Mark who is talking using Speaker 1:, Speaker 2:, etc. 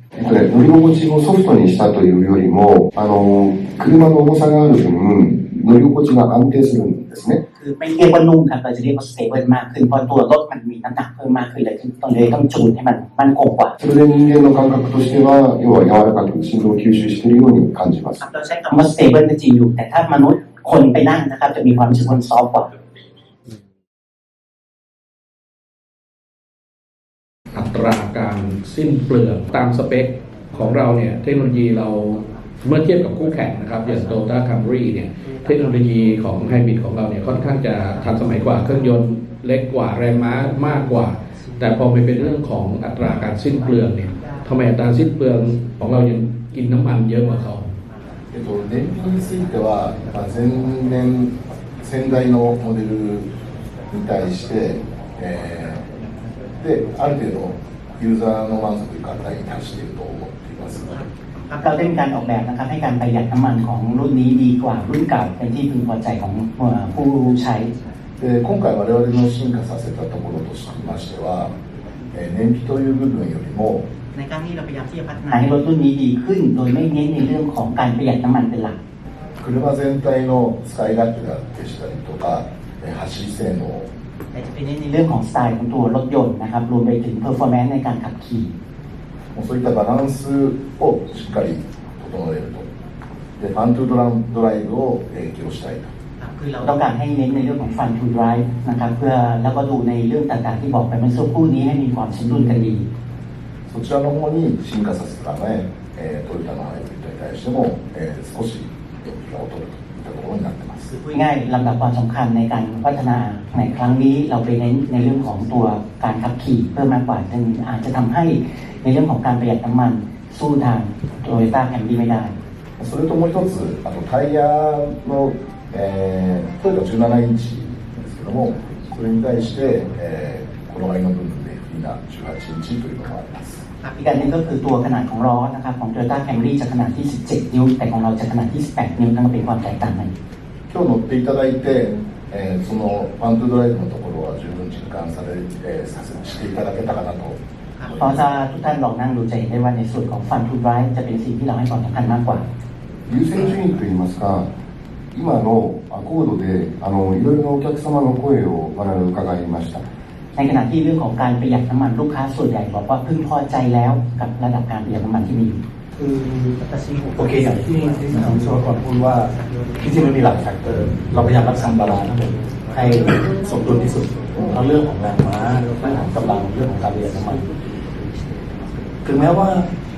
Speaker 1: これ、乗り心地をソフトにしたというよりも、あの、車の重さがある分、乗り心地が安定するんですね。それで人間の感覚としては、要は柔らかく心臓を吸収しているように感じます。
Speaker 2: อางสิ้
Speaker 3: นเปลืองตามสเปคของเราเนี่ยเทคโนโลยีเราเมื่อเทียบกับคู่แข่งนะครับอย่างโตต้าคัมรี่เนี่ยเทคโนโลยีของไฮบริดของเราเนี่ยค่อนข้างจะทันสมัยกว่าเครื่องยนต์เล็กกว่าแรงม้ามากกว่า แต่พอไปเป็นเรื่องของอัตราการสิ้นเปลืองเนี่ยทำไมอัตราสิ้นเปลืองของเรายังกินน้ำมันเยอะกว่าเขา
Speaker 4: えっと、燃費については、前年、先代のモデルに対して、え、である程度ユーザーの満足感が一致していると思っています。
Speaker 2: ครัเราได้มีการออกแบบนะครับให้การประหยัดน้ำมันของรุ่นนี้ดีกว่ารุ่นเก่าเป็นที่พึงพอใจของผู้ใช้
Speaker 4: で今回我々の進化させたところとしましては燃費という部分よりも
Speaker 2: ในการที่เราพยายามที่จะพัฒนาให้รถรุ่นนี้ดีขึ้น โดยไม่เน้นในเรื่องของการประหยัดน้ำมันเป็นหลัก
Speaker 4: 車全体の使い勝手でったりとか走り性能
Speaker 2: แต่จะเป็นในเรื่องของสไตล์ของตัวรถยนต์นะครับ รวมไปถึงเพอร์ฟอร์แมนซ์ในการขับขี่
Speaker 4: そういったバランスをしっかり整えるとでファントゥドラドライブを影響したいと
Speaker 2: คือเราต้องการให้เน้นในเรื่องของฟันทูดライブนะครับเพื่อแล้วก็ดูในเรื่องต่างๆที่บอกไปเมื่อสักครู่นี้ให้มีความสมดุลกันดี
Speaker 4: そちらの方に進化させるため、トヨタのハイブリッドに対しても、少し動きが劣ると
Speaker 2: พูดง่ายลำดับความสำคัญในการพัฒนาในครั้งนี้เราไปเน้นในเรื่องของตัวการขับขี่เพิ่มมากกว่าซึ่งอาจจะทำให้ในเรื่องของการประหยัดน้ำมันสู้ทางโตโยต้าแคมดี้ไม่ได้
Speaker 4: それともう一つあのタイヤの、えー、トヨタ17インチですけどもそれに対して、えー、転がりの部分でみんな18インチというのがあります
Speaker 2: อีกอันนึงก็คือตัวขนาดของล้อนะครับของ Toyota Camry จะขนาดที่ 17 นิ้ว แต่ของเราจะขนาดที่ 18 นิ้วนั่นก็เป็นความแตกต่างกัน
Speaker 4: 今日乗っていただいて、えー、そのフントドライブのところは十分実感され、えー、させしていただけたかなと
Speaker 2: ขอจะทุกท่านลองนั่งดูจะเห็นได้ว่าในส่วนของฟันทูไรจะเป็นสิ่งที่เราให้ความสำคัญมากกว่า
Speaker 1: 優先順位といいますか今のアコードであのいろいろなお客様の声を我々伺いました
Speaker 2: ในขณะที่เรื่องของการประหยัดน้ำมันลูกค้าส่วนใหญ่บอกว่าพึงพอใจแล้วกับระดับการประหยัดน้ำมันที่มี
Speaker 5: คือโอเคอย่างที่ที่ทางวิศวกรพูดว่าที่จริงมันมีหลายแฟกเตอร์เราพยายามรักษาบาลานซ์ให้สมดุลที่สุดทั้งเรื่องของแรงม้าเรื่องของกำลังเรื่องของการประหยัดน้ำมันถึงแม้ว่า